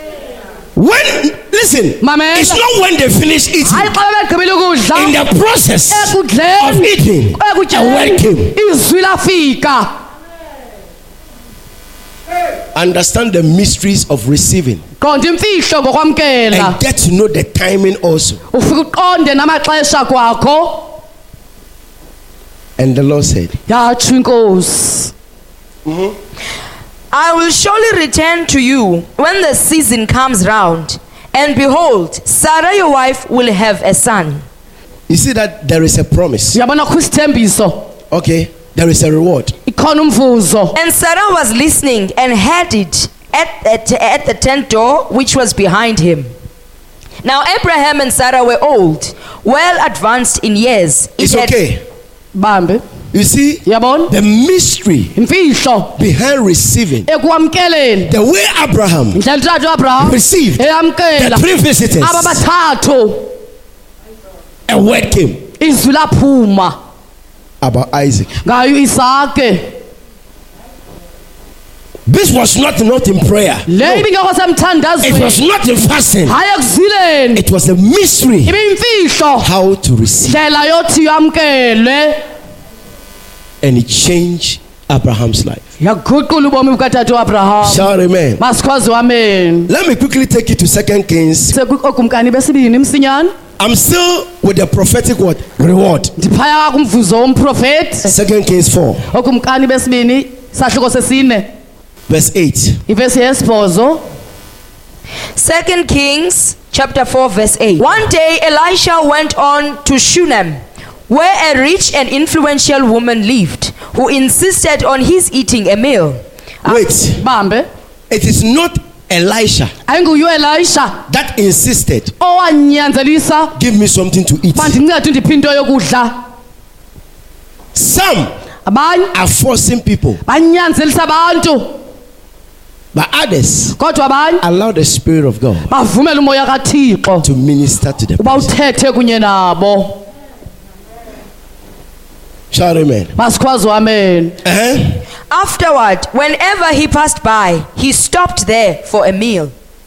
When, listen, Mama. it's not when they finish hayi eating, xa babegqibile ukudla in the process of ekudleni eating, a word ekutyeni came. izwi lafika Understand the mysteries of receiving qonda imfihlo ngokwamkela and get to know the timing also. ufike uqonde namaxesha kwakho And the Lord said, yatsho inkosi I will surely return to you when the season comes round. And behold, Sarah your wife will have a son. You see that there is a promise. uyabona kho isithembiso Okay, there is a reward. ikhona umvuzo And Sarah was listening and heard it at, at, at the tent door which was behind him. Now Abraham and Sarah were old, well advanced in years. It It's had- okay. bambe You see, uyabona the mystery imfihlo behind receiving, ekuwamkeleni the way Abraham, ndlela utata uabraham Received. the eyamkela three visitors, aba bathathu a word came izwi laphuma about Isaac. ngayo isake This was not not in prayer. le ibingekho It semthandazweni was not in fasting. hayi ekuzileni It was a mystery ibimfihlo how to receive. ndlela yothi yamkele And it changed Abraham's life. yaguqula ubomi bukatata uabraham Shout amen. masikhwazi wameni Let me quickly take you to Second Kings. sekuokumkani besibini msinyane I'm still with the prophetic word reward. ndiphaya kumvuzo womprofeti Second Kings 4, okumkani besibini sahluko sesine verse 8. ivesi yesibhozo 2 Kings chapter 4 verse 8. One day Elisha went on to Shunem, where a rich and influential woman lived, who insisted on his eating a meal. Wait, bambe it is not Elisha ayinguyo elisha that insisted, owanyanzelisa give me something to eat. bandincede ndiphi into yokudla Some abanye are forcing people, banyanzelisa abantu but others kodwa abanye allow the Spirit of God bavumela umoya kathixo to minister to them. uba uthethe kunye nabo Shout amen. masikhwazi wameni Uh-huh. Afterward, whenever he passed by, he stopped there for a meal.